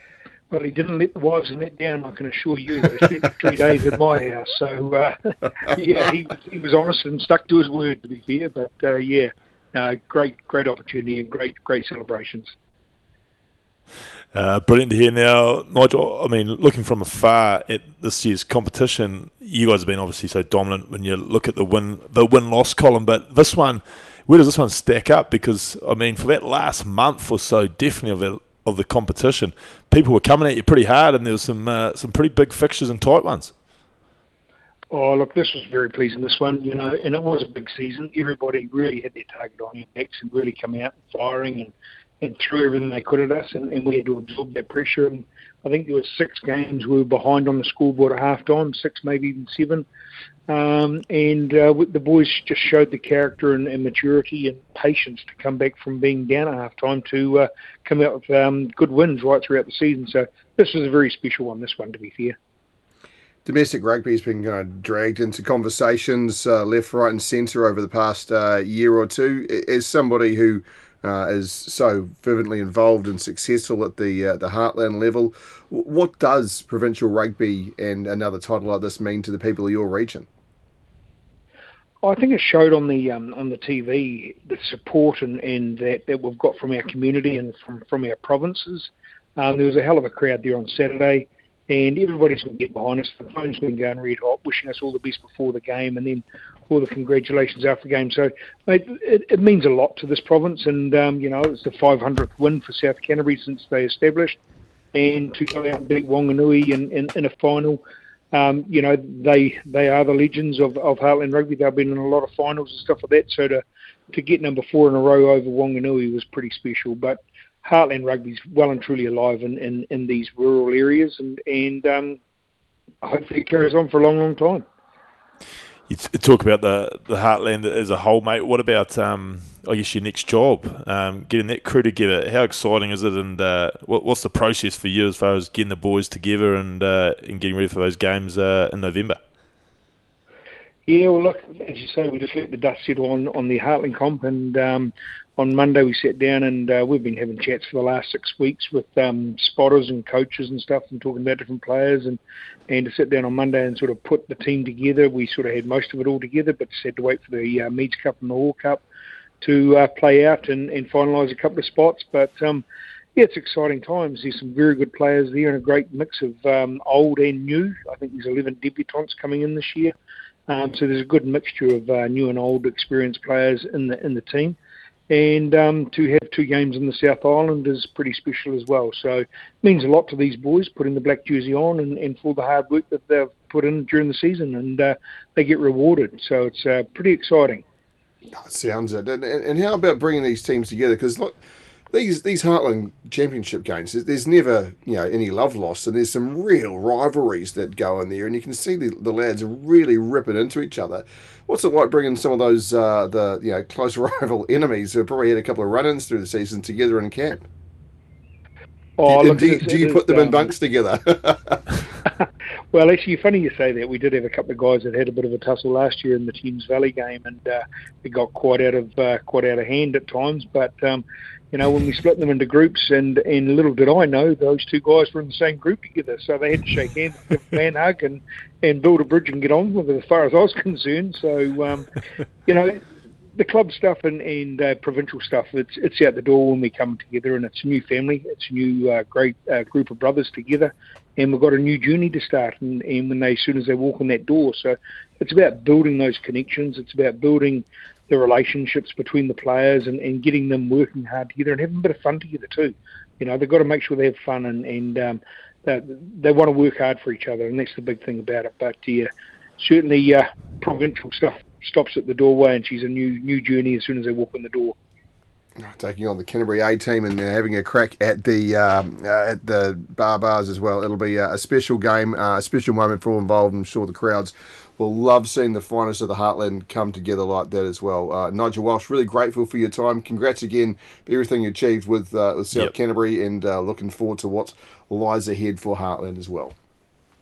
Well, he didn't let the wives and that down. I can assure you. They spent three days at my house, so uh, yeah, he, he was honest and stuck to his word. To be fair, but uh, yeah, great, great opportunity and great, great celebrations. Uh, brilliant to hear now, Nigel. I mean, looking from afar at this year's competition, you guys have been obviously so dominant when you look at the win, the win loss column. But this one, where does this one stack up? Because I mean, for that last month or so, definitely of of the competition, people were coming at you pretty hard, and there was some uh, some pretty big fixtures and tight ones. Oh, look, this was very pleasing, this one, you know, and it was a big season. Everybody really had their target on their necks and really come out firing and, and threw everything they could at us, and, and we had to absorb that pressure. And I think there were six games we were behind on the scoreboard at half time, six, maybe even seven. Um, and uh, the boys just showed the character and, and, maturity and patience to come back from being down at half time to uh, come out with um, good wins right throughout the season. So this was a very special one, this one, to be fair. Domestic rugby has been kind of dragged into conversations uh, left, right, and centre over the past uh, year or two. As somebody who uh, is so fervently involved and successful at the uh, the Heartland level. What does provincial rugby and another title like this mean to the people of your region? I think it showed on the um, on the TV the support and, and that, that we've got from our community and from, from our provinces. Um, there was a hell of a crowd there on Saturday, and everybody's been getting behind us. The phone's been going red hot, wishing us all the best before the game, and then all the congratulations after the game. So, it, it means a lot to this province, and um, you know it's the 500th win for South Canterbury since they established, and to go out and beat Wanganui in, in, in a final. Um, you know they they are the legends of, of Heartland Rugby. They've been in a lot of finals and stuff like that. So to to get number four in a row over Wanganui was pretty special. But Heartland Rugby's well and truly alive in, in, in these rural areas, and and um, hopefully it carries on for a long, long time you talk about the the heartland as a whole, mate. What about um, I guess your next job, um, getting that crew together? How exciting is it, and uh, what, what's the process for you as far as getting the boys together and uh, and getting ready for those games uh, in November? Yeah, well, look, as you say, we just let the dust settle on on the Heartland comp, and um, on Monday we sat down and uh, we've been having chats for the last six weeks with um, spotters and coaches and stuff and talking about different players and and to sit down on Monday and sort of put the team together. We sort of had most of it all together, but just had to wait for the uh, Meads Cup and the Lochore Cup to uh, play out and, and finalise a couple of spots. But um, yeah, it's exciting times. There's some very good players there and a great mix of um, old and new. I think there's 11 debutants coming in this year. Um, so there's a good mixture of uh, new and old experienced players in the in the team and um, to have two games in the South Island is pretty special as well. So it means a lot to these boys putting the black jersey on and, and for the hard work that they've put in during the season, and uh, they get rewarded. So it's uh, pretty exciting. That sounds it. And, and how about bringing these teams together? Because look, these these Heartland Championship games, there's never you know any love lost, and there's some real rivalries that go in there, and you can see the, the lads really ripping into each other. What's it like bringing some of those uh, the you know close rival enemies who have probably had a couple of run-ins through the season together in camp? Oh, do, look, do, do you put them um, in bunks together? well, actually, funny you say that. We did have a couple of guys that had a bit of a tussle last year in the Thames Valley game, and uh, it got quite out of uh, quite out of hand at times. But um, you know, when we split them into groups, and and little did I know those two guys were in the same group together, so they had to shake hands, give a man hug, and and build a bridge and get on with it. As far as I was concerned, so um, you know, the club stuff and and uh, provincial stuff, it's it's out the door when we come together, and it's a new family, it's a new uh, great uh, group of brothers together, and we've got a new journey to start. And, and when they, as soon as they walk in that door, so it's about building those connections. It's about building the relationships between the players and, and getting them working hard together and having a bit of fun together too. you know they've got to make sure they have fun and and um, they they want to work hard for each other, and that's the big thing about it. But yeah, certainly uh, provincial stuff stops at the doorway, and she's a new new journey as soon as they walk in the door taking on the Canterbury A team and uh, having a crack at the um, uh, at the Baa-Baas as well. It'll be a, a special game, uh, a special moment for all involved. I'm sure the crowds will love seeing the finest of the Heartland come together like that as well. Uh, Nigel Walsh, really grateful for your time. Congrats again for everything you achieved with, uh, with South yep. Canterbury, and uh, looking forward to what lies ahead for Heartland as well.